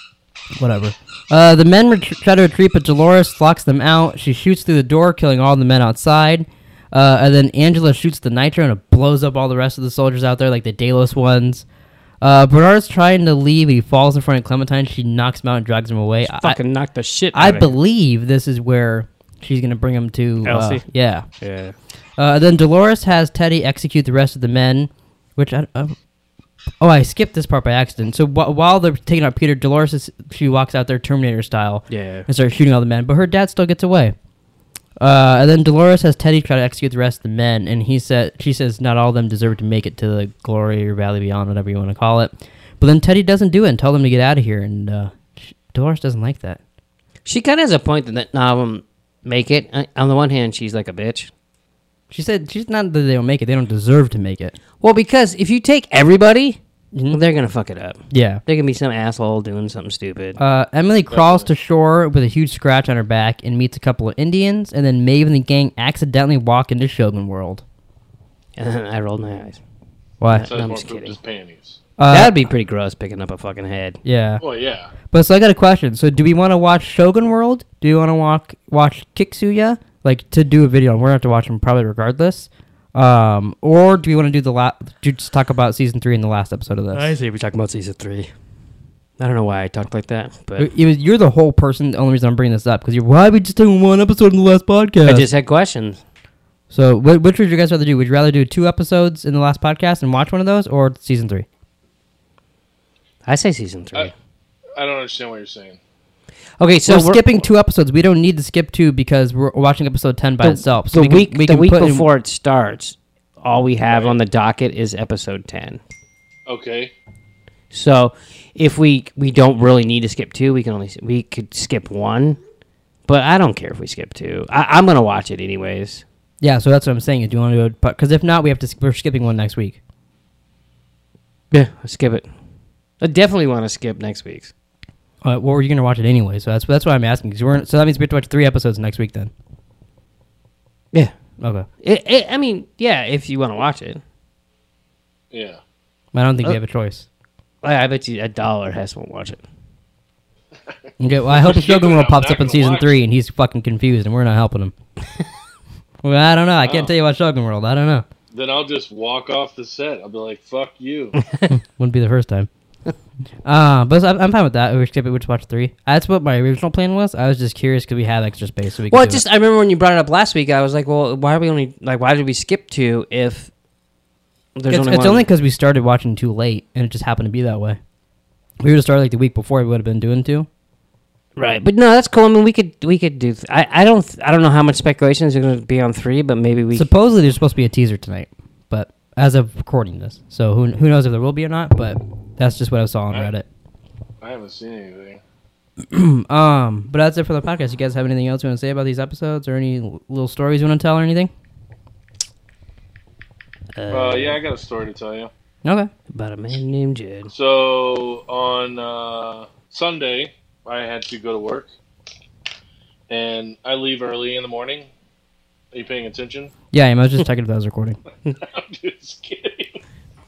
Whatever. Uh, the men ret- try to retreat, but Dolores locks them out. She shoots through the door, killing all the men outside. Uh, and then Angela shoots the nitro and it blows up all the rest of the soldiers out there, like the Dalos ones. Uh, Bernard's trying to leave. He falls in front of Clementine. She knocks him out and drags him away. I, Fucking knock the shit. I out of him. believe this is where she's going to bring him to. uh, Elsie? yeah. Yeah. Uh, then Dolores has Teddy execute the rest of the men, which I. I Oh, I skipped this part by accident. So wh- while they're taking out Peter, Dolores is, she walks out there Terminator style Yeah. and starts shooting all the men, but her dad still gets away. Uh, and then Dolores has Teddy try to execute the rest of the men, and he said she says not all of them deserve to make it to the glory or valley beyond, whatever you want to call it. But then Teddy doesn't do it and tell them to get out of here, and uh, sh Dolores doesn't like that. She kind of has a point that none of 'em make it. Uh, On the one hand, she's like a bitch. She said she's not that they don't make it; they don't deserve to make it. Well, because if you take everybody, Mm-hmm. they're gonna fuck it up. Yeah. They're gonna be some asshole doing something stupid. Uh, Emily crawls to shore with a huge scratch on her back and meets a couple of Indians, and then Maeve and the gang accidentally walk into Shogun World. I rolled my eyes. Why? Says I'm more just pooped kidding. his panties. Uh, That'd be pretty gross picking up a fucking head. yeah. Well, yeah. But so I got a question. So do we want to watch Shogun World? Do we want to walk watch Kixuya? Like to do a video, and we're gonna have to watch them probably regardless. Um, or do we want to do the last? Do just talk about season three in the last episode of this? I see. We're talking about season three. I don't know why I talked like that, but It- it was- you're the whole person. The only reason I'm bringing this up because you're why are we just doing one episode in the last podcast? I just had questions. so wh- which would you guys rather do? Would you rather do two episodes in the last podcast and watch one of those, or season three? I say season three. I- I don't understand what you're saying. okay, so So Uh, we're, skipping two episodes. We don't need to skip two because we're watching episode ten by the, itself. the we can- week we the can week put in- before it starts, all we have on the docket is episode ten. Okay. So if we we don't really need to skip two, we can only we could skip one. But I don't care if we skip two. I, I'm gonna watch it anyways. yeah. So that's what I'm saying. Is do you want to do it? Because if not, we have to. sk- We're skipping one next week. Yeah, I'll skip it. I definitely want to skip next week's. Uh, well, you're gonna watch it anyway, so that's that's why I'm asking. 'cause we're so that means we have to watch three episodes next week then. Yeah. Okay. It, it, I mean, yeah, if you want to watch it. Yeah. I don't think Uh, we have a choice. I I bet you a dollar Hess won't watch it. Okay, well, I hope Just Shogun keep it World up. pops Not up in gonna season watch. three and he's fucking confused and we're not helping him. well, I don't know. I can't Oh. tell you about Shogun World. I don't know. Then I'll just walk off the set. I'll be like, "Fuck you." Wouldn't be the first time. uh, but I'm, I'm fine with that. We skip it. We just watch three. That's what my original plan was. I was just curious because we had extra space, so we. Well, could it do just I remember when you brought it up last week, I was like, well, why are we only like why did we skip two if there's It's, only it's one? only because we started watching too late, and it just happened to be that way. We would have started like the week before. We would have been doing two. right, but no, that's cool. I mean, we could we could do. Th- I I don't I don't know how much speculation is going to be on three, but maybe we. Supposedly, there's supposed to be a teaser tonight, but as of recording this, so who who knows if there will be or not? But that's just what I saw on Right. Reddit. I haven't seen anything. Um, but that's it for the podcast. You guys have anything else you want to say about these episodes, or any l- little stories you want to tell, or anything? Uh, yeah, I got a story to tell you. Okay. about a man named Jed. So on uh, Sunday, I had to go to work, and I leave early in the morning. Are you paying attention? Yeah, I was just checking if that was recording. I'm just kidding.